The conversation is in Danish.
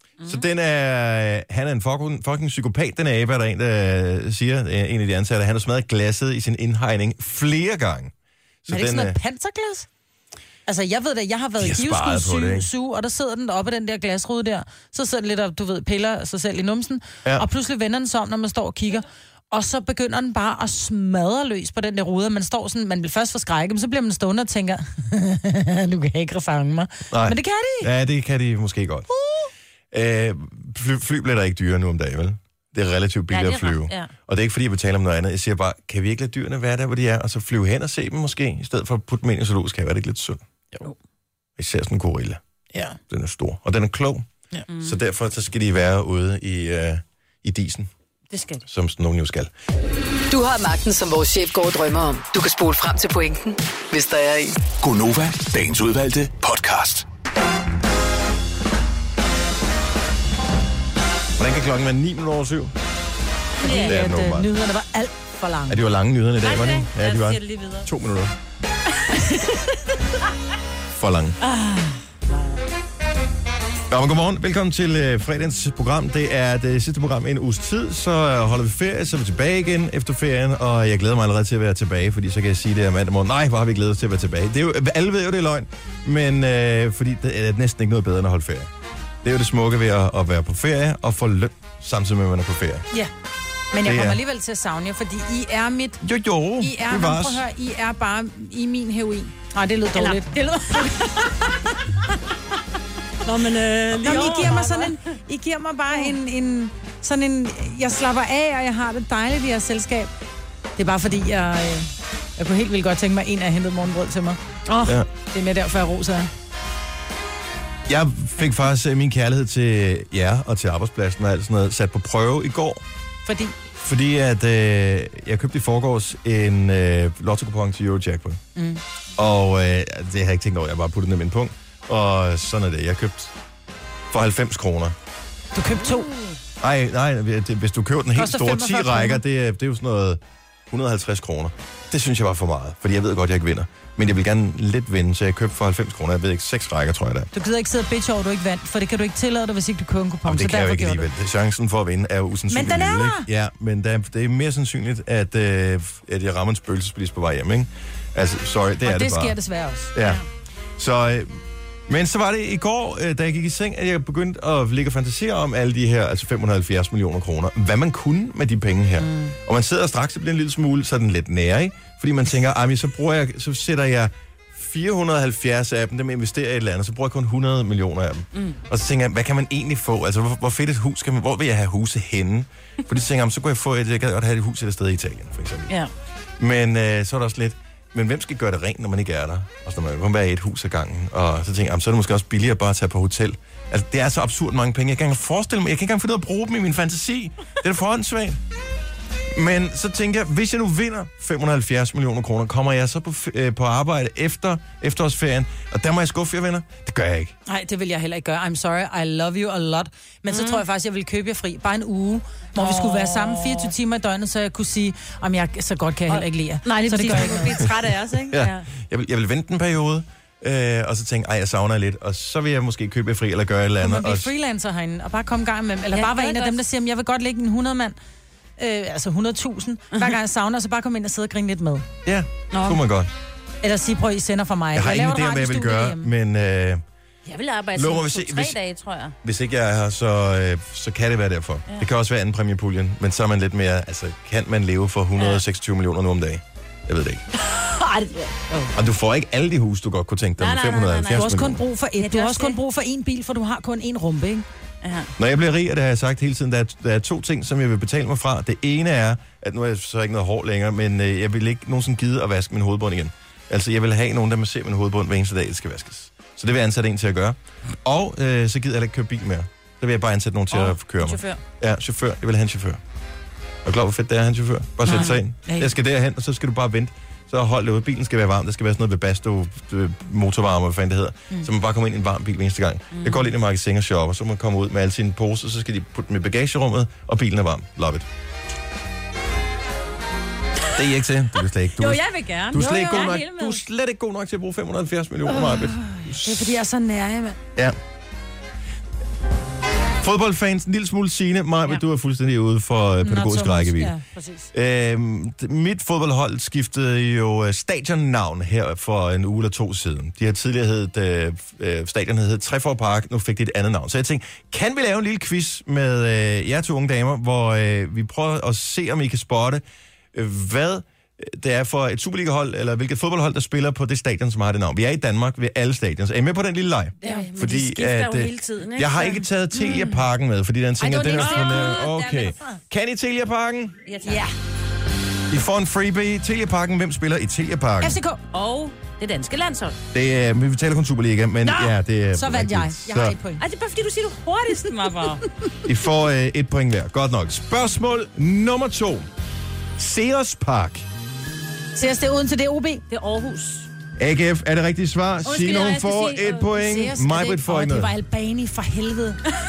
Så Mhm. den er, øh, han er en fucking, fucking psykopat, den abe, er der en, der øh, siger, øh, en af de ansatte. Han har smadret glasset i sin indhegning flere gange. øh, så er det ikke sådan noget panserglas? Altså, jeg ved da, jeg har været De i har sparet på det, Giveskud ikke? syge, og der sidder den oppe af den der glasrude der. Så sidder den lidt og, du ved, piller sig selv i numsen. Ja. Ja. Og pludselig vender den sig om, når man står og kigger. Og så begynder den bare at smadre løs på den der rude, og man står sådan, man bliver først forskrækket, men så bliver man stående og tænker, du kan ikke fange mig. Nej. Men det kan de. Ja, det kan de måske godt. Øh, fly, flybilletter er ikke dyre nu om dagen, vel? Det er relativt billigt det ja, er at flyve. ret, ja. Og det er ikke, fordi jeg betaler om noget andet. Jeg siger bare, kan vi ikke lade dyrene være der, hvor de er, og så flyve hen og se dem måske, i stedet for at putte dem ind i en zoologisk have? Er det ikke lidt synd? Jo. Især sådan en gorilla. Ja. Den er stor, og den er klog. Ja. Ja. Så derfor så skal de være ude i, øh, i disen, Det skal det. som sådan nogen jo skal. Du har magten, som vores chef går og drømmer om. Du kan spole frem til pointen, hvis der er en. Gonova, dagens udvalgte podcast. Hvordan kan klokken være 9 minutter over 7? Fordi Det er den at, øh, åbenbart. nyhederne var alt for lange. Ja, det var lange nyhederne i dag, Nej, var det? det ikke? er det. de var. Ja, det siger det lige videre. To minutter. For lange. Nå, men godmorgen. Velkommen til øh, fredagens program. Det er det sidste program i en uges tid, så øh, holder vi ferie, så er vi tilbage igen efter ferien, og jeg glæder mig allerede til at være tilbage, fordi så kan jeg sige det her mandag morgen. Nej, hvor har vi glædet os til at være tilbage. Det er jo, alle ved jo, det er løgn, men øh, fordi det er næsten ikke noget bedre end at holde ferie. Det er jo det smukke ved at, at være på ferie og få løn samtidig med, at man er på ferie. Ja. Men jeg Det er- kommer alligevel til at savne jer, fordi I er mit... Jo, jo, I er, det men var prøv os. at høre, I er bare i min heroin. Nej, det lød dårligt. Eller, det lyder... Nå, men... Øh, Nå, men I giver mig sådan en... I giver mig bare en, en... Sådan en... Jeg slapper af, og jeg har det dejligt i jeres selskab. Det er bare fordi, jeg... øh, Jeg kunne helt vildt godt tænke mig, at en af hentet morgenbrød til mig. Åh, oh, Ja. ja. det er mere derfor, jeg roser jer. Jeg fik faktisk øh, min kærlighed til jer og til arbejdspladsen og alt sådan noget sat på prøve i går, Fordi, fordi at øh, jeg købte i forgårs en øh, lotto til Eurojackpot. Mm. Og øh, det har jeg ikke tænkt over, jeg har bare puttet den i min punkt. Og sådan er det. Jeg købte for 90 kroner. du købte to. Nej, nej, det, hvis du køber den helt Koster store 10 45 rækker, det, er- det er jo sådan noget 150 kroner. Det synes jeg var for meget, fordi jeg ved godt, jeg ikke vinder. Men jeg vil gerne lidt vinde, så jeg købte for 90 kroner. Jeg ved ikke, 6 rækker, tror jeg da. Du gider ikke sidde og bitch over, at du ikke vandt, for det kan du ikke tillade dig, hvis ikke du køber en kupon. Jamen, det så kan jeg jo derfor ikke gjorde du alligevel. Chancen for at vinde er jo usandsynlig Men den er lille, der! ikke? Ja, men der, det er mere sandsynligt, at, øh, at jeg rammer en spøgelsesblis på vej hjem, ikke? Altså, sorry, det det. er Og det det bare. sker desværre også. Ja. Så, øh, men så var det i går, øh, da jeg gik i seng, at jeg begyndte at ligge og fantasere om alle de her, altså 570 millioner kroner, hvad man kunne med de penge her. Mm. Og man sidder straks og bliver en lille smule sådan lidt nære, ikke? Fordi man tænker, "Ej, men så, bruger jeg, så sætter jeg 470 af dem, dem investerer jeg i et eller andet, så bruger jeg kun 100 millioner af dem. Mm. Og så tænker jeg, hvad kan man egentlig få? Altså, hvor, hvor fedt et hus kan man, hvor vil jeg have huse henne? Fordi så tænker jeg, "Jamen, så kunne jeg få et, jeg gad godt have et hus et sted i Italien, for eksempel. Ja. Men øh, så er der også lidt, men hvem skal gøre det rent, når man ikke er der? Og så når man kun være i et hus ad gangen. Og så tænker jeg, jamen, så er det måske også billigere bare at tage på hotel. Altså, det er så absurd mange penge. Jeg kan ikke engang forestille mig, jeg kan ikke engang finde ud af at bruge dem i min fantasi. Det er da for åndssvagt. Men så tænker jeg, hvis jeg nu vinder 570 millioner kroner, kommer jeg så på, f- øh, på arbejde efter efterårsferien, og der må jeg skuffe jer venner? Det gør jeg ikke. Nej, det vil jeg heller ikke gøre. I'm sorry, I love you a lot. Men mm. så tror jeg faktisk, jeg vil købe jer fri. Bare en uge, hvor oh. vi skulle være sammen 24 timer i døgnet, så jeg kunne sige, om jeg så godt kan jeg heller ikke lide jer. Nej, det så er det fordi, gør jeg ikke. du bliver træt af os, ikke? Ja. Ja. Jeg, vil, jeg vil vente en periode, øh, og så tænke, ej, jeg savner jer lidt, og så vil jeg måske købe jer fri, eller gøre et eller andet. Man bliver og- freelancer herinde, og bare komme i gang med dem. Eller Ja, ja, bare det være er en af godt. dem, der siger, "Jamen, jeg vil godt lægge en 100 mand. Øh, altså 100.000. Hver gang jeg savner, så bare komme ind og sidde og grine lidt med. Ja, Nå. det kunne man godt. Eller sige, prøv, I sender for mig. Jeg har ingen Altså, laver idé et om, hvad jeg vil radiostudie gøre, derhjemme. men øh, Jeg vil arbejde Lov mig, sådan hvis to-tre I- hvis- dage, tror jeg. hvis ikke jeg er her, så, øh, så kan det være derfor. Ja. Det kan også være anden præmiepuljen, men så er man lidt mere, altså, kan man leve for 126 ja. millioner nu om dagen? Jeg ved det ikke. Ej, det- Og du får ikke alle de huse, du godt kunne tænke dig Nej, med nej, nej, nej, 570 nej. Du har også kun millioner. brug for Ja, et. det Du er har også også kun det. brug for en bil, for du har kun en rumpe, ikke? Ja. Når jeg bliver rig, og det har jeg sagt hele tiden, der er, der er to ting, som jeg vil betale mig fra. Det ene er, at nu er jeg så ikke noget hår længere, men øh, jeg vil ikke nogensinde gide at vaske min hovedbund igen. Altså, jeg vil have nogen, der må se min hovedbund hver eneste dag, det skal vaskes. Så det vil jeg ansætte en til at gøre. Og øh, så gider jeg heller ikke køre bil mere. Så vil jeg bare ansætte nogen til Åh, at køre en mig. chauffør. Ja, chauffør. Jeg vil have en chauffør. Og klar, hvor fedt det er, at have en chauffør. Bare sætte sig ind. Ja, ja. Jeg skal derhen, og så skal du bare vente. Så hold det ud. Bilen skal være varm. Der skal være sådan noget Webasto øh, motorvarme, hvad fanden det hedder. Mm. Så man bare kommer ind i en varm bil hver eneste gang. Mm. Jeg går lige ind i Marketing og shopper, så må man komme ud med alle sine poser, så skal de putte dem i bagagerummet, og bilen er varm. Love it. Det er I ikke til. Du er slet ikke, du Jo, er, jeg vil gerne. du er Jo, slet jo, ikke god jeg er nok, helt med. du er slet ikke god nok til at bruge 570 millioner, Marbet. Det er, fordi jeg er så nær, mand. Ja. Fodboldfans, en lille smule sine. Maja, Ja. du er fuldstændig ude for øh, pædagogisk Thomas. rækkevidde. Ja, præcis. Øhm, d- mit fodboldhold skiftede jo øh, stadionnavn her for en uge eller to siden. De har tidligere heddet, øh, øh, stadionet hed Trefor Park, nu fik de et andet navn. Så jeg tænkte, kan vi lave en lille quiz med øh, jer to unge damer, hvor øh, vi prøver at se, om I kan spotte, øh, hvad øh, det er for et Superliga-hold, eller hvilket fodboldhold, der spiller på det stadion, som har det navn. Vi er i Danmark ved alle stadions. Er I med på den lille leg? Ja, men de fordi skifter at, jo øh, hele tiden, ikke? Jeg har Så- Mm. ikke taget Telia-parken med, fordi den tænker, var den den er ikke for selv. nær. Okay. Kan I Telia-parken? Ja, tak. ja. I får en freebie i Telia-parken. Hvem spiller i Telia-parken? FCK, Og det danske landshold. Det er, vi taler kun Superliga, men Nå! ja, det er... så vandt jeg. rigtigt. Jeg har Så et point. Ej, det er bare fordi, du siger det hurtigst, Mapper. I får øh, et point hver. Godt nok. Spørgsmål nummer to. Ceres Park. Ses det uden til det OB? Det er Aarhus. AGF er det rigtige svar. Signe, jeg hun skal får sige, et øh, point. Majbrit får ikke Det var noget. Albani for helvede.